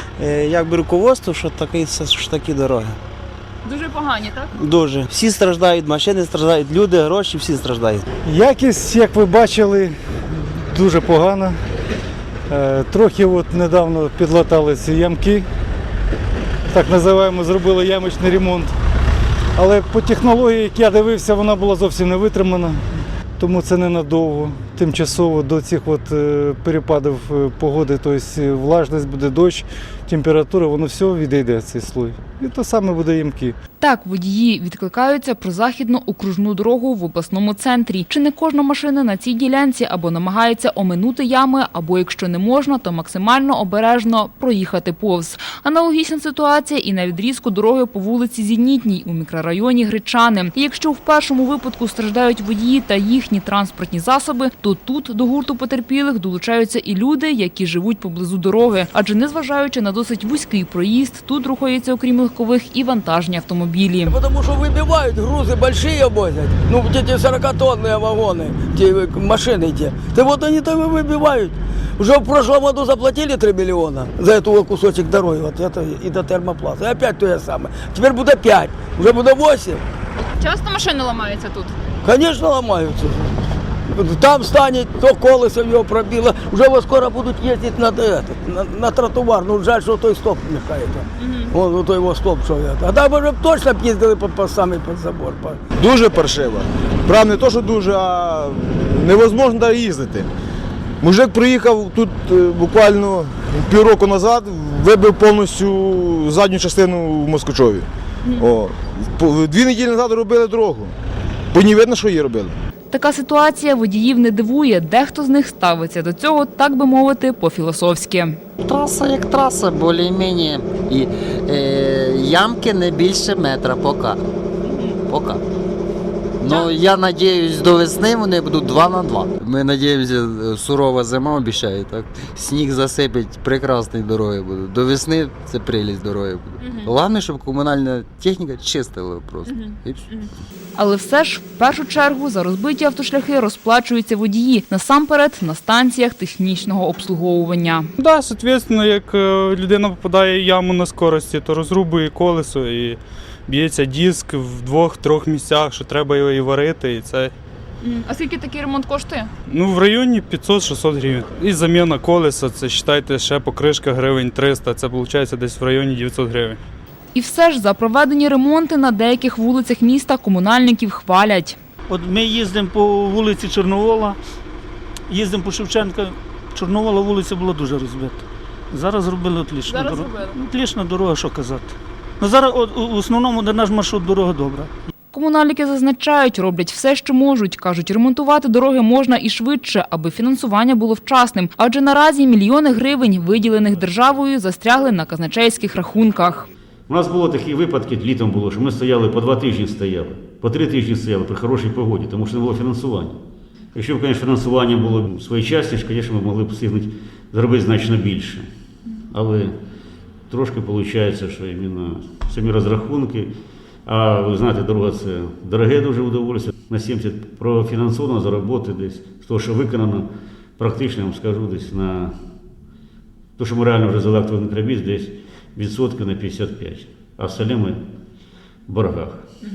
е, якби, руководство, що такі, що такі дороги. Дуже погані, так? Дуже. Всі страждають, машини страждають, люди, гроші, всі страждають. Якість, як ви бачили, дуже погана. Е, Трохи от недавно підлатали ці ямки. Так називаємо, зробили ямочний ремонт. Але по технології, як я дивився, вона була зовсім не витримана. Тому це ненадовго. Тимчасово до цих от е, перепадів е, погоди, тобто е, влажність буде дощ, температура, воно все відійде цей слой. І то саме буде ямки. Так, водії відкликаються про західну окружну дорогу в обласному центрі. Чи не кожна машина на цій ділянці або намагається оминути ями, або якщо не можна, то максимально обережно проїхати повз. Аналогічна ситуація і на відрізку дороги по вулиці Зінітній у мікрорайоні Гречани. Якщо в першому випадку страждають водії та їхні транспортні засоби, то тут до гурту потерпілих долучаються і люди, які живуть поблизу дороги. Адже незважаючи на досить вузький проїзд, тут рухаються окрім легкових і вантажні автомобілі автомобілі. Тому що вибивають грузи, великі возять. Ну ті 40-тонні вагони, ті е, машини ті. Та от вони там вибивають. Вже в прошлому году заплатили 3 мільйони за этот кусочек дороги, вот это і до термоплаза. И опять то же самое. Теперь будет 5, вже буде 8. Часто машини ламаються тут? Звісно, ламаються. Там станет, то колесо его пробило. Уже вот скоро будут ездить на, на, на тротуар. Ну, жаль, что той стоп мешает. Вон, вот его стоп, что это. А там уже б точно б їздили по, по самий під забор. Дуже паршиво. Правда, не то, що дуже, а невозможно там їздити. Мужик приїхав тут е, буквально півроку назад, вибив повністю задню частину в Москочові. О. Дві неділі назад робили дорогу. Бо не видно, що її робили. Така ситуація водіїв не дивує. Дехто з них ставиться до цього, так би мовити, по-філософськи. Траса як траса, більш-менш. І е, ямки не більше метра поки. Поки. Ну, я надіюсь, до весни вони будуть 2 на 2. Ми надіємося, сурова зима обіцяє, так? Сніг засипить, прекрасні дороги будуть. До весни це прелість дороги буде. Головне, щоб комунальна техніка чистила просто. І все. Але все ж в першу чергу за розбиті автошляхи розплачуються водії насамперед на станціях технічного обслуговування. Да, соответственно, як е, людина попадає в яму на скорості, то розрубує колесо і б'ється диск в двох-трьох місцях, що треба його і варити. І це А скільки такий ремонт коштує? ну, в районі 500-600 гривень. І заміна колеса, це вважайте, ще покришка гривень 300, це виходить десь в районі 900 гривень. І все ж за проведені ремонти на деяких вулицях міста комунальників хвалять. От ми їздимо по вулиці Чорновола, їздимо по Шевченка. Чорновола вулиця була дуже розбита. Зараз зробили отлічну Зараз дорогу. зробили. Отлічна дорога, що казати. Ну зараз от, у- основному де наш маршрут дорога добра. Комунальники зазначають, роблять все, що можуть. Кажуть, ремонтувати дороги можна і швидше, аби фінансування було вчасним. Адже наразі мільйони гривень, виділених державою, застрягли на казначейських рахунках. У нас було такі випадки, літом було, що ми стояли по два тижні стояли, по три тижні стояли при хорошій погоді, тому що не було фінансування. Якщо б, звісно, фінансування було своєчасніше, звісно, ми могли б встигнути зробити значно більше. Але трошки виходить, що іменно самі розрахунки. А ви знаєте, дорога це дороге дуже удовольствие. На 70 профінансовано за роботи десь, з того, що виконано, практично, я вам скажу, десь на то, що ми реально вже за електронний робіт, десь відсотки на 55, а остальне ми в боргах.